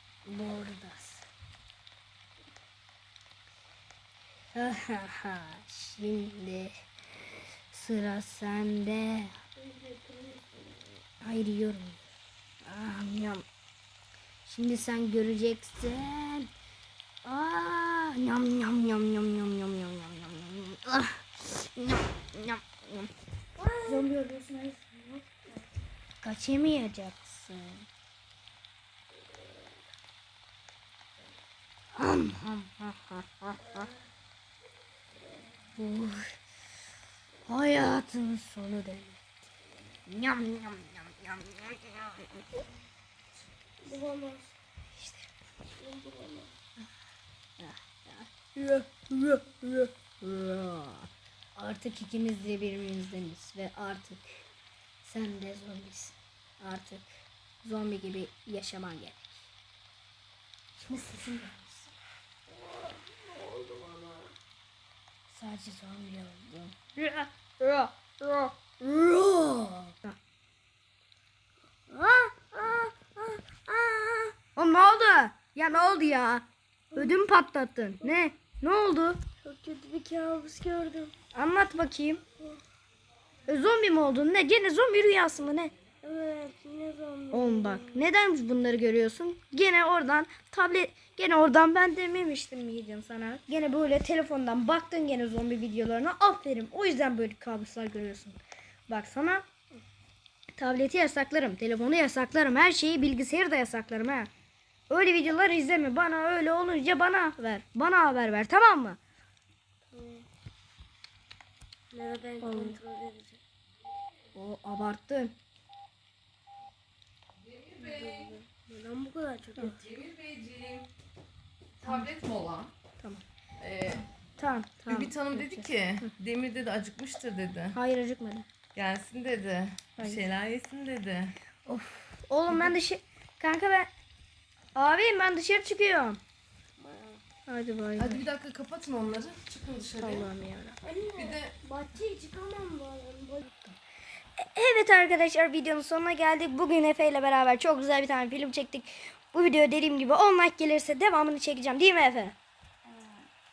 Ha ha. Şimdi sıra sende. Hayır yiyorum. Ah, yam. Şimdi sen göreceksin. Aa, yam yam yam yam yam yam yam yam yam yam. Ah, yam yam yam. Zombi hayır. Kaçamayacaksın. Ham ham ha ha ha ha. Bu hayatın sonu demek. Yam yam yam yam yam yam. Bulamaz. Artık ikimiz de birbirimizdeniz ve artık sen de zombisin. Artık zombi gibi yaşaman gerek. Şimdi sesin gelmesin. Sadece zombi oldum. Ra, ra, ra, ra. Oğlum ne oldu? Ya ne oldu ya? Ödüm patlattın. Ne? Ne oldu? Çok kötü bir kabus gördüm. Anlat bakayım. E, zombi mi oldun? Ne? Gene zombi rüyası mı ne? Evet yine zombi. Oğlum bak neden bunları görüyorsun? Gene oradan tablet gene oradan ben dememiştim miydim sana? Gene böyle telefondan baktın gene zombi videolarına. Aferin. O yüzden böyle kabuslar görüyorsun. Bak sana tableti yasaklarım, telefonu yasaklarım, her şeyi bilgisayarı da yasaklarım ha. Öyle videolar izleme. Bana öyle olunca bana ver. Bana haber ver tamam mı? Nereden kontrol edeceğim? O abarttın. Neden bu kadar çok et? Demir Beyciğim. Tablet mola. Tamam. Ee, Tamam tamam. Ümit Hanım dedi ki Demir dedi acıkmıştır dedi. Hayır acıkmadı. Gelsin dedi. Bir Hayır. şeyler yesin dedi. Oğlum ben dışı... Kanka ben... Abim ben dışarı çıkıyorum. Hadi bay bay. Hadi bir dakika kapatın onları. Çıkın dışarıya. Allah'ım yarabbim. Bir de Bahçeye çıkamam bu arada. Evet arkadaşlar videonun sonuna geldik. Bugün Efe ile beraber çok güzel bir tane film çektik. Bu video dediğim gibi 10 like gelirse devamını çekeceğim değil mi Efe?